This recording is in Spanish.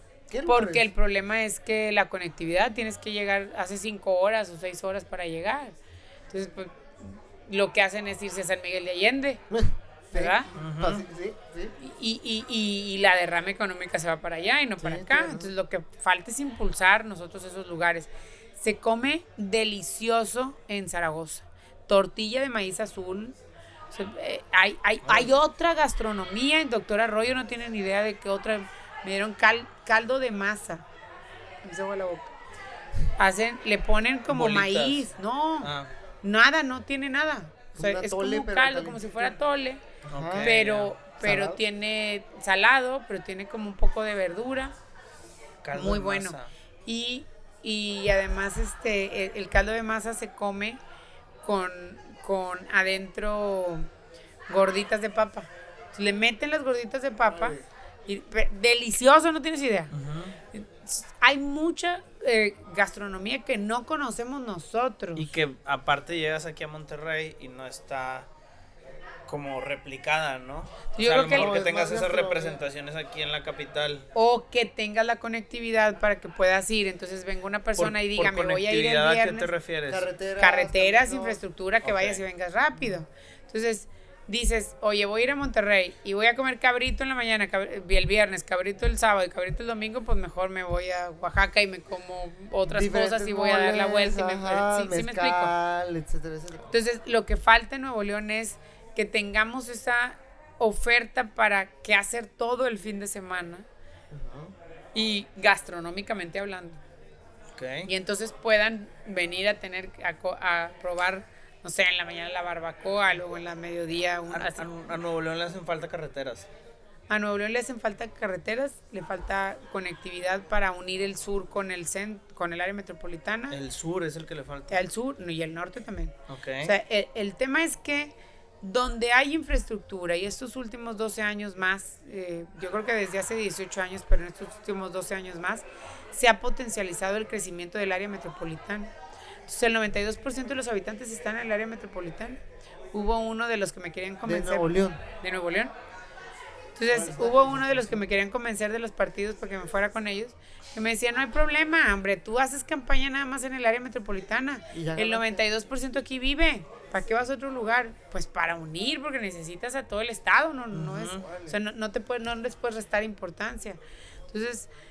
¿Qué Porque el problema es que la conectividad tienes que llegar hace cinco horas o seis horas para llegar. Entonces, pues, lo que hacen es irse a San Miguel de Allende, Sí, ¿verdad? fácil, sí, sí. Y, y, y, y la derrama económica se va para allá y no para acá. claro. Entonces, lo que falta es impulsar nosotros esos lugares. Se come delicioso en Zaragoza. Tortilla de maíz azul. O sea, eh, hay, hay, hay otra gastronomía. El doctor Arroyo no tiene ni idea de qué otra. Me dieron cal- caldo de masa. Me agua la boca. Hacen, le ponen como Bolitas. maíz. No, Ah, nada, no tiene nada. O sea, Un es como pero caldo, como si fuera tole Ajá. Ok. pero pero ¿Salado? tiene salado, pero tiene como un poco de verdura caldo muy de bueno. masa. y, y además este el, el caldo de masa se come con con adentro gorditas de papa. Le meten las gorditas de papa y pe- delicioso, no tienes idea. Hay mucha eh, gastronomía que no conocemos nosotros. Y que aparte llegas aquí a Monterrey y no está como replicada, ¿no? O Yo sea, a lo que- mejor que tengas esas representaciones aquí en la capital. o que tengas la conectividad para que puedas ir. Entonces venga una persona Por- y diga, me voy a ir el conectividad, ¿A qué viernes. te refieres? Carreteras, carreteras, infraestructura, que vayas y vengas rápido. Entonces, dices, oye, voy a ir a Monterrey y voy a comer cabrito en la mañana, cab- el viernes, cabrito el sábado y cabrito el domingo, pues mejor me voy a Oaxaca y me como otras Diferentes cosas y voy a dar la vuelta. y me- sí, sí me explico. mezcal, etcétera, etcétera. Entonces, lo que falta en Nuevo León es que tengamos esa oferta para qué hacer todo el fin de semana y gastronómicamente hablando. Ok. Y entonces puedan venir a tener a, a probar, no sé, en la mañana la barbacoa, luego en la mediodía un, A, así. a- a Nuevo León le hacen falta carreteras. A Nuevo León le hacen falta carreteras, le falta conectividad para unir el sur con el cent, con el área metropolitana, El sur es el que le falta. el sur no, y el norte también. Ok. O sea, el, el tema es que donde hay infraestructura y estos últimos 12 años más, eh, yo creo que desde hace 18 años, pero en estos últimos 12 años más, se ha potencializado el crecimiento del área metropolitana. Entonces el 92% de los habitantes están en el área metropolitana. Hubo uno de los que me querían De convencer. Nuevo León. De Nuevo León. Entonces hubo uno de los que me querían convencer de los partidos para que me fuera con ellos, que me decía, no hay problema, hombre, tú haces campaña nada más en el área metropolitana. El ganaste. 92% aquí vive. ¿Para qué vas a otro lugar? Pues para unir, porque necesitas a todo el estado, no, no es, o sea, no, no te puede, no les puedes restar importancia. Entonces,